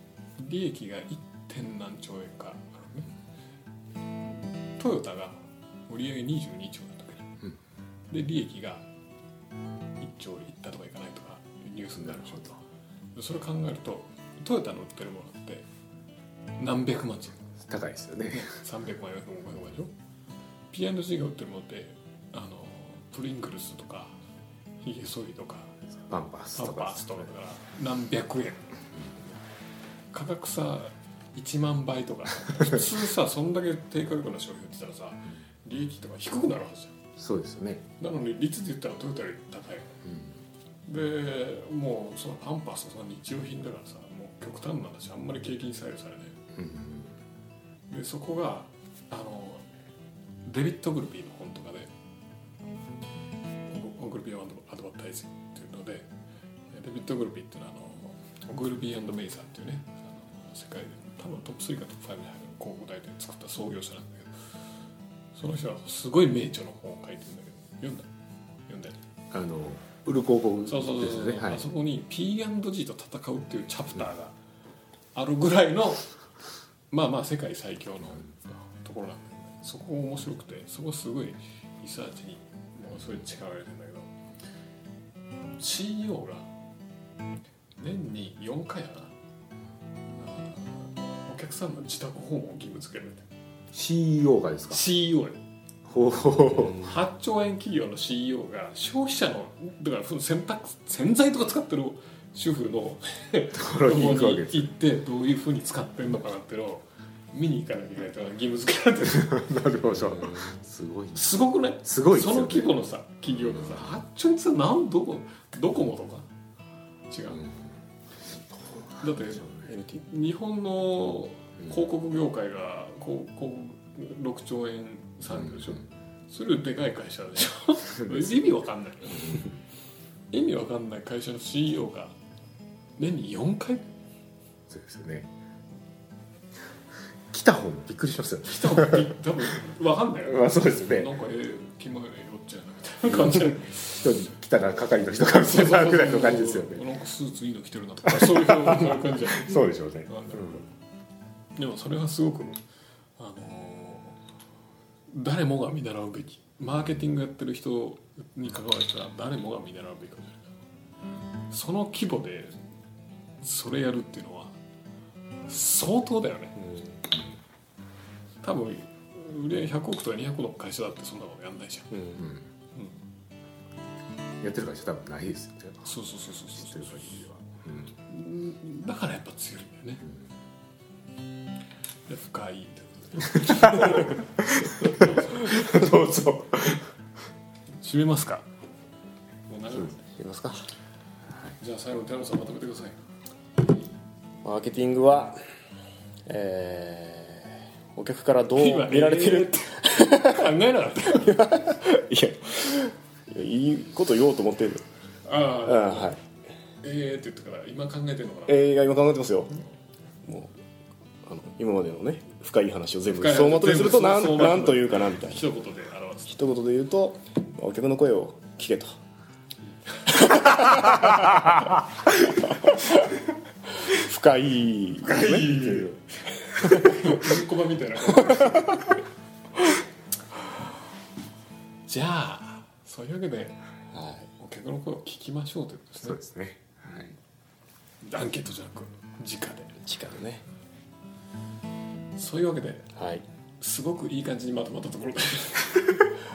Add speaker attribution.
Speaker 1: で利益が 1. 点何兆円かあるねトヨタが売上22兆だったわけじゃんで利益が1兆いったとかいかないとかニュースになるでしょとそれ考えるとトヨタの売ってるものって何百万じゃん
Speaker 2: 高いですよ ね
Speaker 1: 300万400万500万でしょ P&G が売ってるものってあのプリングルスとかヒゲソリとか
Speaker 2: パンパース
Speaker 1: パ
Speaker 2: と
Speaker 1: ンパ
Speaker 2: か
Speaker 1: ースとかだから何百円価格さ1万倍とか普通 さそんだけ低価格な商品売ってたらさ利益とか低くなるはずじ
Speaker 2: そうですよね
Speaker 1: ゃんなのに率で言ったらトヨタより高い、でもうそのパンパースとか日用品だからさもう極端な話あんまり景気に左右されない、でそこがあのデビッド・グルビーの本とかで「オグルビーアドバタイズ」っていうのでデビッド・グルビーっていうのはあのオグルビーメイザーっていうねあの世界で多分トップ3かトップ5に入る広告代理店を作った創業者なんだけどその人はすごい名著の本を書いてるんだけど読んだ読んだよ
Speaker 2: あの売る広告です
Speaker 1: そ
Speaker 2: ね
Speaker 1: うそうそうそう、
Speaker 2: は
Speaker 1: あ
Speaker 2: い
Speaker 1: そこに P&G と戦うっていうチャプターがあるぐらいのまあまあ世界最強のところなんだよねそこ面白くてそこすごいリサーチにもうそれ力を入れてんだけど CEO が年に4回やなあーお客さんの自宅訪問を義務付けられてる
Speaker 2: CEO がですか
Speaker 1: CEO や
Speaker 2: ほうほうほ
Speaker 1: 8兆円企業の CEO が消費者のだからその洗濯洗剤とか使ってる主婦のと
Speaker 2: ころに行くわけです
Speaker 1: 行ってどういうふうに使ってるのかなっていうのを見に行かなきゃいけないと義務付けられてる
Speaker 2: なるほどすごい
Speaker 1: すごくね
Speaker 2: すごいです
Speaker 1: そ
Speaker 2: よね
Speaker 1: の規模のさ企業のさ八丁にさなんどこドコモとか違う、だって日本の広告業界がこうこう6兆円産業でしょ、それよりでかい会社でしょ意味わかんない意味わかんない会社の CEO が年に4回
Speaker 2: そうですよね来た方もびっくりしますよね
Speaker 1: 来たのって多分わかんないよ
Speaker 2: まあそうですよ
Speaker 1: なん
Speaker 2: ね
Speaker 1: かええ気前ええよっちゃうなみたい な感じで
Speaker 2: 人に来たら係の人から見てたぐらいの感じですよね
Speaker 1: なんかスーツいいの着てるなとかそういう感じなんじゃない
Speaker 2: そうでしょうね
Speaker 1: なんだろうでもそれはすごくあのー誰もが見習うべきマーケティングやってる人に関わったら誰もが見習うべきことだよその規模でそれやるっていうのは相当だよね、多分売り上げ100億とか200億の会社だってそんなことやんないじゃん、
Speaker 2: やってる会社多分ないですよね
Speaker 1: そうそうそうそうそう
Speaker 2: 知ってる限りは
Speaker 1: だからやっぱ強いんだよね、で深いってことで
Speaker 2: どうぞ
Speaker 1: 締めますかもう長い
Speaker 3: いますか
Speaker 1: じゃあ最後に寺野さんまとめてください
Speaker 3: マーケティングは、えーお客からどう
Speaker 1: 今
Speaker 3: 見られてる、
Speaker 1: えー考えなかった
Speaker 3: いやいいこと言おうと思ってる
Speaker 1: あ
Speaker 3: あ
Speaker 1: あ、
Speaker 3: あはい
Speaker 1: ええって言ったから今考えてるのかな
Speaker 3: 映画今考えてますよもうあの今までのね深い話を全部
Speaker 1: 深い話
Speaker 3: 総まとめすると
Speaker 1: 全部
Speaker 3: な
Speaker 1: 総ま
Speaker 3: ん
Speaker 1: とめ
Speaker 3: なんというかなみたいな
Speaker 1: 一言で表す
Speaker 3: 一言で言うとお客の声を聞けと 深い
Speaker 1: 文庫版みたいなじゃあそういうわけでお客の声を聞きましょうということです
Speaker 2: そう
Speaker 1: ね
Speaker 2: ですねはい
Speaker 1: アンケートじゃなく直で
Speaker 3: 力ね
Speaker 1: そういうわけで
Speaker 3: はい
Speaker 1: すごくいい感じにまとまったところで